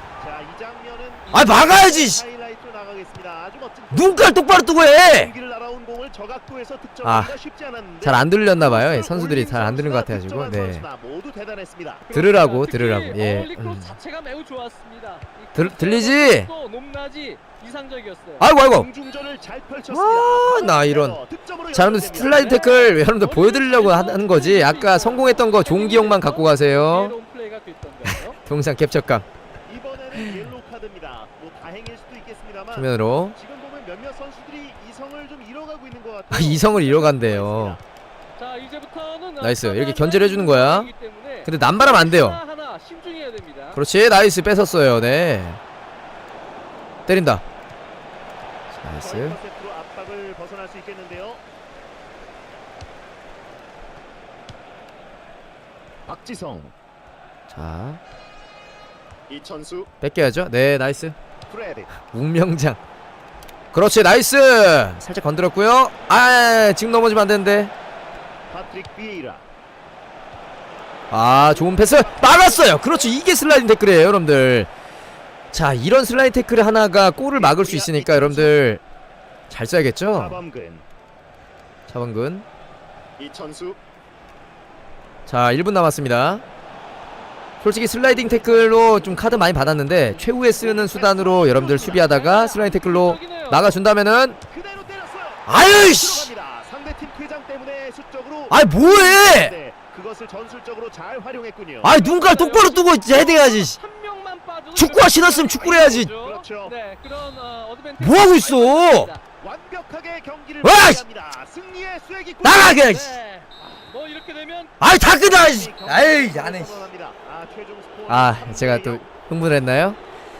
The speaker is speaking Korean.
아 막아야지 눈깔 똑바로 뜨고 해 않았는데 잘안 들렸나 봐요 예, 선수들이 잘안 듣는 것 같아가지고 네. 들으라고 들으라고 예 음. 들- 들리지? 아이고 아이고. 아, 나 이런. 자 연결됩니다. 슬라이드 태클 여러분들 보여드리려고 하는 거지 아까 성공했던 거 좋은 기억만 갖고 가세요? 동상 캡처감 이번에는 옐로우 카드 수도 있겠습니다만 측면으로 이성을 잃어간대요. 나이스. 아, 이렇게 견제를 해주는 거야. 근데 남발하면 안 돼요. 그렇지. 나이스. 뺏었어요. 네. 때린다. 나이스. 박지성, 자. 이천수, 뺏겨야죠. 네 나이스. 운명장 그렇지 나이스! 살짝 건드렸고요. 아 지금 넘어지면 안 되는데. 파트릭 비에이라, 아 좋은 패스! 막았어요! 그렇죠 이게 슬라이딩 태클이에요 여러분들. 자 이런 슬라이딩 태클 하나가 골을 막을 수 있으니까 여러분들 잘 써야겠죠? 차범근. 이천수, 자 1분 남았습니다. 솔직히 슬라이딩 태클로 좀 카드 많이 받았는데 최후에 쓰는 수단으로 여러분들 수비하다가 슬라이딩 태클로 때렸어요. 아유씨 아이 뭐해 네, 그것을 전술적으로 잘 활용했군요. 아이 눈깔 똑바로 뜨고 이제 헤딩해야지 축구화 신었으면 축구를 해야지. 그렇죠. 네, 그런 어, 어드밴티지 뭐 하고 있어? 완벽하게 경기를 와, 마무리합니다. 승리의 수액이 나가 그냥 네. 뭐 이렇게 되면 아이 다 씨. 아이 안해 아, 아 3대 제가 0. 또 흥분을 했나요?